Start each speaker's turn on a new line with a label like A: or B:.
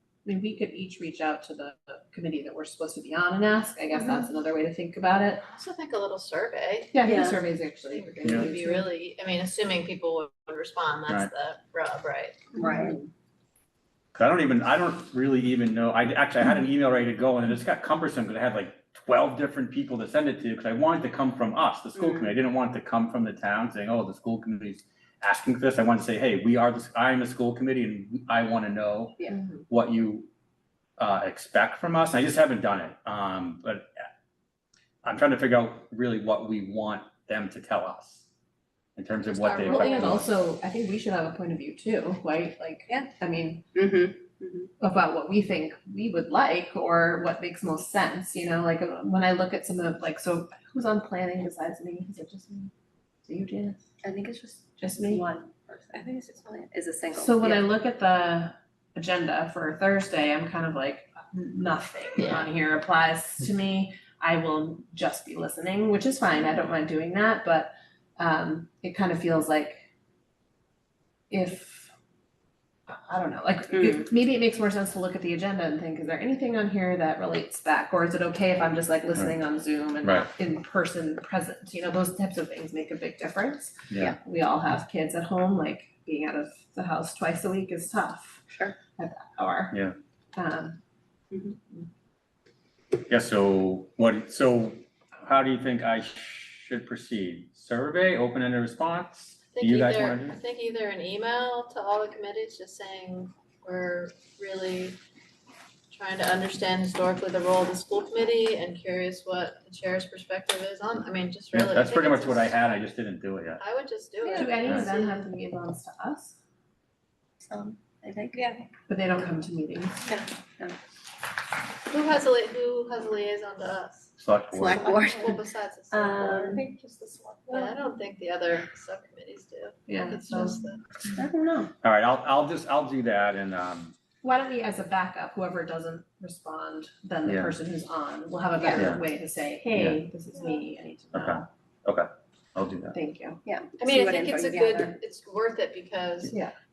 A: mean, we could each reach out to the the committee that we're supposed to be on and ask, I guess that's another way to think about it.
B: Also think a little survey
A: Yeah, I think
C: Yeah.
A: surveys actually. a good
D: Yeah.
A: idea
B: would be
A: too.
B: really, I mean, assuming people would respond, that's
D: Right.
B: the rub, right?
A: Right.
D: Cause I don't even, I don't really even know, I actually, I had an email ready to go and it just got cumbersome because I had like twelve different people to send it to, because I wanted to come from us, the school
A: Mhm.
D: committee, I didn't want it to come from the town saying, oh, the school committee's asking for this, I want to say, hey, we are, the s- I am the school committee and I want to know
A: Yeah.
D: what you uh, expect from us, I just haven't done it, um, but I'm trying to figure out really what we want them to tell us in terms of what they
A: Well,
D: expect
A: and
D: from us.
A: also, I think we should have a point of view too, right? Like,
B: Yeah.
A: I mean,
C: Mm-hmm.
A: about what we think we would like or what makes most sense, you know, like uh, when I look at some of, like, so who's on planning besides me? Is it just me? Is it you, Janice?
C: I think it's just
A: Just me?
C: one person. I think it's just one, is a single.
A: So when I look at the agenda for Thursday, I'm kind of like, nothing
B: Yeah.
A: on here applies to me. I will just be listening, which is fine. I don't mind doing that, but um it kind of feels like if I- I don't know, like
D: Hmm.
A: if- maybe it makes more sense to look at the agenda and think, is there anything on here that relates back? Or is it okay if I'm just like listening on Zoom and
D: Right.
A: not in person present? You know, those types of things make a big difference
D: Yeah,
A: we all have kids at home, like being out of the house twice a week is tough
C: Sure.
A: or.
D: Yeah.
A: Um,
D: yeah, so what, so how do you think I should proceed? Survey, open-ended response?
B: I think
D: You guys
B: either-
D: wanna do
B: I
D: it?
B: think either an email to all the committees just saying, we're really trying to understand historically the role of the school committee and curious what the chair's perspective is on, I mean, just
D: Yeah,
B: really.
D: That's
B: think
D: pretty
B: it's
D: much what I
B: just-
D: had, I just didn't do it yet.
B: I would just do
A: do
B: it.
A: any of them
B: See.
A: have to be loans to us,
C: Some, I think.
A: but they don't come to meetings?
B: Who has a, li- who has a liaison to us?
D: Select board.
C: Select board.
B: Well, besides the select board.
A: Um,
B: Yeah, I don't think the other subcommittees do.
A: yeah,
B: It's
A: so
B: just the,
C: I don't know.
D: All right, I'll, I'll just, I'll do that and, um,
A: why don't we, as a backup, whoever doesn't respond, then the
D: Yeah.
A: person who's on will have a
D: Yeah.
A: better way to say, hey, this is me, I need to know,
D: I'll do that.
A: thank you.
B: I
C: See
B: mean, I
C: what
B: think it's
C: info you
B: a good,
C: gather.
B: it's worth it because
A: Yeah.